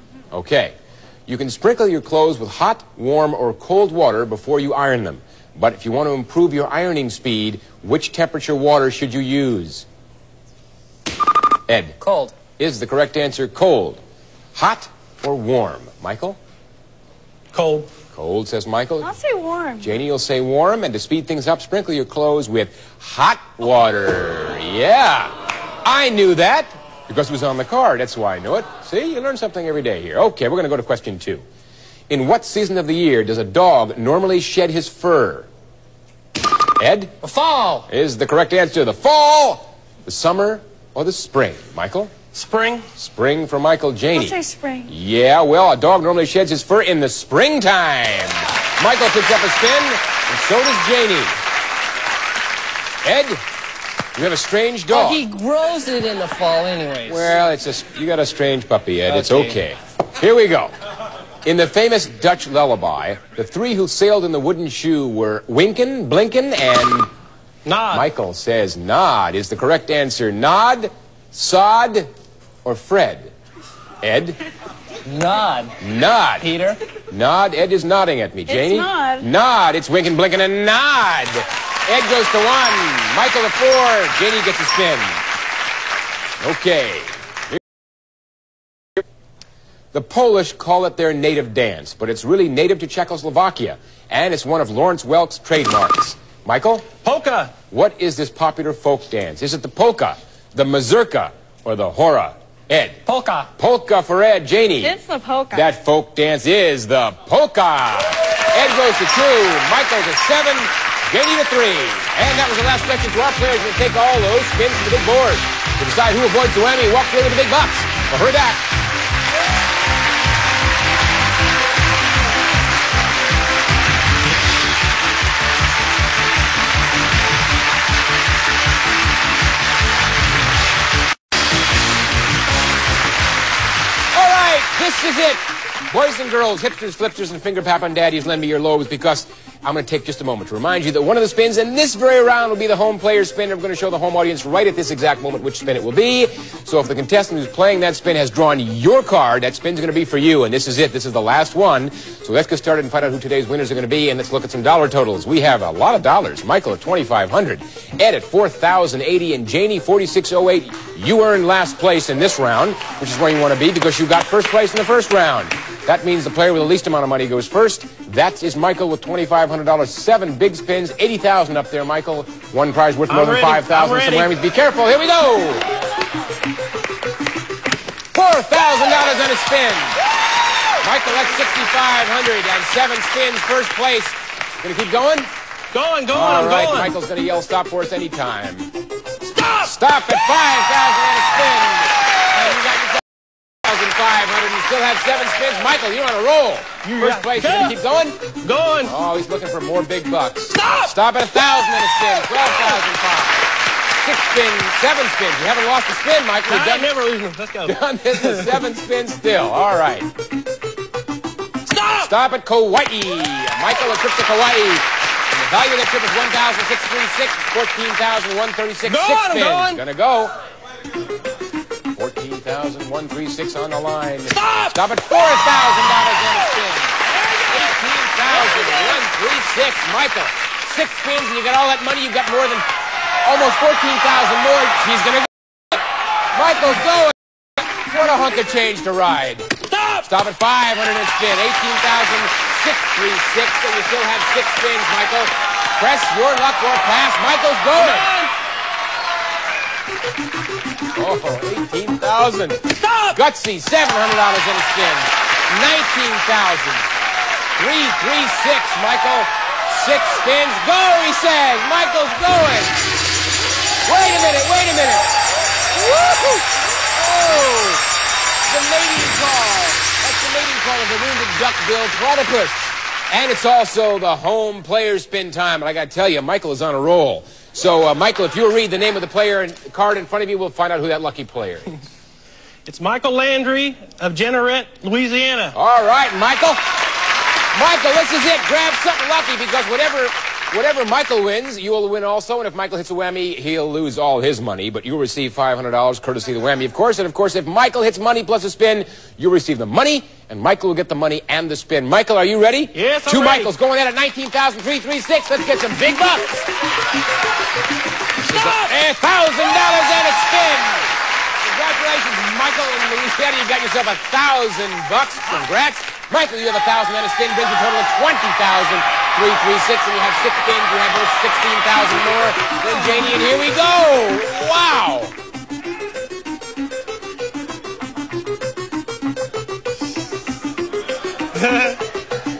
Okay. You can sprinkle your clothes with hot, warm, or cold water before you iron them. But if you want to improve your ironing speed, which temperature water should you use? Ed. Cold. Is the correct answer cold? Hot or warm? Michael? Cold. Cold, says Michael. I'll say warm. Janie will say warm, and to speed things up, sprinkle your clothes with hot water. Yeah. I knew that because it was on the card. That's why I knew it. See, you learn something every day here. Okay, we're going to go to question two. In what season of the year does a dog normally shed his fur? Ed? The fall. Is the correct answer the fall, the summer, or the spring? Michael? Spring. Spring for Michael Janie. I'll say spring. Yeah, well, a dog normally sheds his fur in the springtime. Michael picks up a spin, and so does Janie. Ed, you have a strange Well, dog. he grows it in the fall anyways. Well, it's a, you got a strange puppy, Ed. It's Okay. okay. Here we go. In the famous Dutch lullaby, the three who sailed in the wooden shoe were Winkin, Blinkin, and Nod. Michael says Nod. Is the correct answer Nod, Sod, or Fred? Ed? Nod. Nod. Peter. Nod. Ed is nodding at me. Janie? Nod. Nod. It's winking, blinking, and nod. Ed goes to one. Michael to four. Janie gets a spin. Okay. The Polish call it their native dance, but it's really native to Czechoslovakia, and it's one of Lawrence Welk's trademarks. Michael, Polka. what is this popular folk dance? Is it the polka, the mazurka, or the hora? Ed. Polka. Polka for Ed. Janie. It's the polka. That folk dance is the polka. Ed goes to two, Michael to seven, Janie to three. And that was the last question to our players to take all those spins to the big board. To decide who avoids the whammy and walks away with the big bucks. For her that. Is it. Boys and girls, hipsters, flipsters, and finger papping daddies, lend me your lobes because I'm going to take just a moment to remind you that one of the spins in this very round will be the home player's spin. I'm going to show the home audience right at this exact moment which spin it will be. So if the contestant who's playing that spin has drawn your card, that spin's going to be for you. And this is it. This is the last one. So let's get started and find out who today's winners are going to be. And let's look at some dollar totals. We have a lot of dollars. Michael at 2500 Ed at 4080 and Janie 4608 You earned last place in this round, which is where you want to be because you got first place in the first round. That means the player with the least amount of money goes first. That is Michael with $2,500. Seven big spins, 80000 up there, Michael. One prize worth more I'm than 5000 I'm Some ready. Be careful. Here we go. $4,000 on a spin. Michael, that's 6500 and seven spins, first place. Gonna keep going? Going, going, All I'm right, going. Michael's gonna yell stop for us anytime. Stop! Stop at 5,000 on a spin. And you got yourself 1,500 and still have seven spins. Michael, you're on a roll. First place, you gonna keep going? Going. Oh, he's looking for more big bucks. Stop! Stop at a 1,000 on a spin. 12,005. Six spins, seven spins. You haven't lost a spin, Michael. Ain't done, never losing. Let's go. done this is seven spins still. All right. Stop! Stop at Kauai. Michael, a trip to Kauai. And the value of that trip is 1,636, 14,136. Go Six on, I'm spins. going. Gonna go. 14,136 on the line. Stop! Stop at $4,000 on a spin. 18,136. Michael, six spins and you got all that money. You've got more than almost 14,000 more. She's gonna go. Michael's going. What a hunk of change to ride. Stop! Stop at 500 and spin. 18,636. So you still have six spins, Michael. Press your luck or pass. Michael's going. Oh, 18,000. Stop! Gutsy, $700 in a spin. 19,000. 336, Michael. Six spins. Go, he says. Michael's going. Wait a minute, wait a minute. Woo! Oh, the mating call. That's the mating call of the wounded duck-billed platypus. And it's also the home player spin time. And I got to tell you, Michael is on a roll. So, uh, Michael, if you'll read the name of the player and card in front of you, we'll find out who that lucky player is. It's Michael Landry of Jeanerette, Louisiana. All right, Michael. Michael, this is it. Grab something lucky because whatever Whatever Michael wins, you will win also. And if Michael hits a whammy, he'll lose all his money. But you'll receive $500 courtesy of the whammy, of course. And of course, if Michael hits money plus a spin, you'll receive the money. And Michael will get the money and the spin. Michael, are you ready? Yes, I'm Two ready. Michaels going in at 19,336. Let's get some big bucks. Stop! A thousand dollars and a spin. Congratulations, Michael and Louisiana. You got yourself a thousand bucks. Congrats. Michael, you have a thousand and a spin brings a total of twenty thousand. Three, three, six, and you have six spins. You have those sixteen thousand more than Janie, and here we go. Wow.